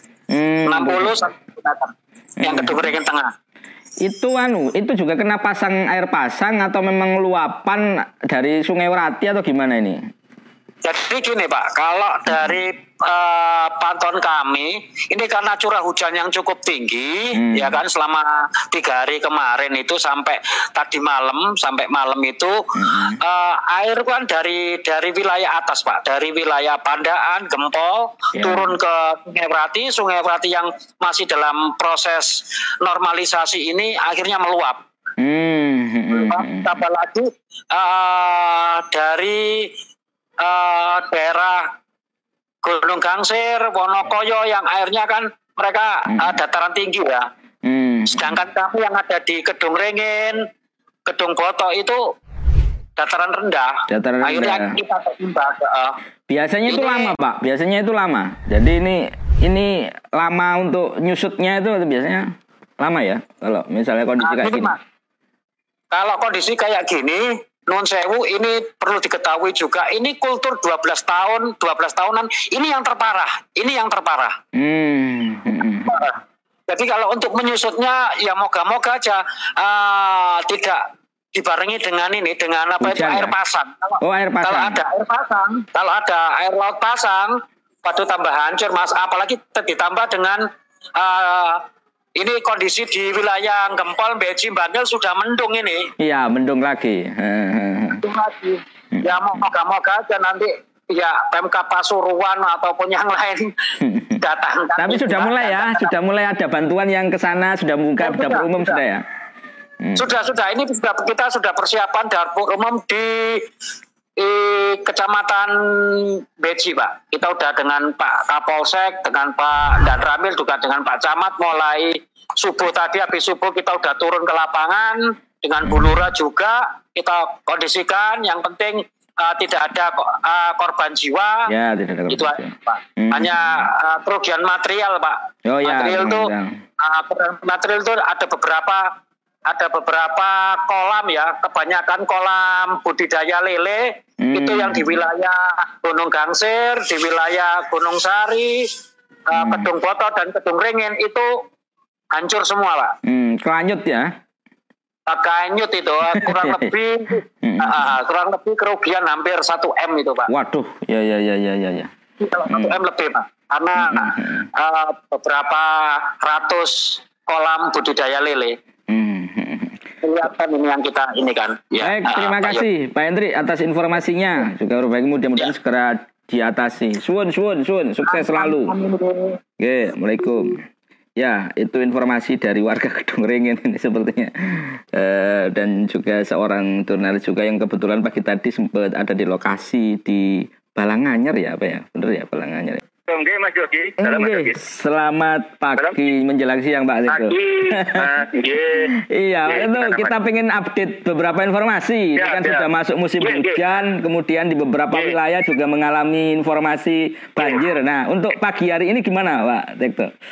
hmm, 60 sampai 1 meter. Yang Hmm. Ringin Tengah. itu anu, itu juga kena pasang air pasang atau memang luapan dari Sungai Werati atau gimana ini? Jadi gini Pak, kalau dari eh, pantauan kami, ini karena curah hujan yang cukup tinggi, Hmm. ya kan selama tiga hari kemarin itu sampai tadi malam sampai malam itu Hmm. eh, air kan dari dari wilayah atas Pak, dari wilayah Pandaan, Gempol, Ya. turun ke Sungai Prati, Sungai Prati yang masih dalam proses normalisasi ini akhirnya meluap. Hmm, hmm. Tambah lagi eh, dari eh, daerah Gunung Gangsir, Wonokoyo yang airnya kan mereka uh, dataran tinggi ya. Hmm. Sedangkan kami yang ada di Kedung Ringin, Kedung Boto itu dataran rendah. Dataran Akhirnya rendah. kita terimbas. uh, Biasanya itu lama, Pak. Biasanya itu lama. Jadi ini ini lama untuk nyusutnya itu biasanya lama ya. Kalau misalnya kondisi Nah, kayak gini, gini. Mas. Kalau kondisi kayak gini, Nun Sewu ini perlu diketahui juga. Ini kultur 12 tahun, 12 tahunan. Ini yang terparah. Ini yang terparah. Hmm. hmm. Jadi kalau untuk menyusutnya, ya moga-moga aja ah, tidak dibarengi dengan ini, dengan apa itu Hujan, air ya? pasang. Kalau, Oh, air pasang. Kalau ada air pasang, kalau ada air laut pasang, waduh tambah hancur mas. Apalagi ditambah dengan ah, ini kondisi di wilayah Gempol, Beji, Bangil sudah mendung ini. Iya, mendung lagi. Mendung lagi. Ya moga-moga aja nanti ya Pemkap Pasuruan ataupun yang lain datang. Tapi sudah mulai ya, sudah mulai ada bantuan yang ke sana, sudah buka Oh, dapur sudah, umum sudah. sudah ya. Hmm. Sudah sudah ini sudah kita sudah persiapan dapur umum di, di kecamatan Beji Pak. Kita udah dengan Pak Kapolsek, dengan Pak Dan Ramil juga dengan Pak Camat mulai subuh tadi habis subuh kita udah turun ke lapangan dengan Bu Lura juga kita kondisikan. Yang penting uh, tidak ada uh, korban jiwa. Ya, tidak ada Itu korban. Pak. Hmm. Hanya uh, kerugian material Pak. Oh, ya, material itu kerugian. uh, material itu ada beberapa ada beberapa kolam ya, kebanyakan kolam budidaya lele Hmm. itu yang di wilayah Gunung Gangsir, di wilayah Gunung Sari, uh, Hmm. Kedung Boto dan Kedung Ringin itu hancur semua Pak. Hmm, kelanyut ya. Kanyut itu uh, kurang lebih Hmm. uh, kurang lebih kerugian hampir 1 m itu Pak. Waduh, ya ya ya ya ya ya. Kalau satu M lebih Pak. Karena Hmm. uh, beberapa ratus kolam budidaya lele. Kelihatan ini yang kita ini kan. Baik, uh, terima Pak kasih Pak Hendri atas informasinya. Juga baik mudah-mudahan Ya. segera diatasi. Suun, suun, suun, sukses selalu. Oke, Assalamualaikum. Ya, itu informasi dari warga Kedung Ringin ini sepertinya. Eh, dan juga seorang jurnalis juga yang kebetulan pagi tadi sempat ada di lokasi di Balanganyar ya, apa ya? Bener ya Balanganyar. Ya? Oke Mas Yogi, salam Mas Oke, Yogi. selamat pagi menjelang siang Pak Tito. Pagi, Mas. Iya, itu kita pengen update beberapa informasi. Ini Ya, kan ya. sudah masuk musim nggih. hujan, kemudian di beberapa Nggih. wilayah juga mengalami informasi banjir. Nah, untuk pagi hari ini gimana, Pak Tekto?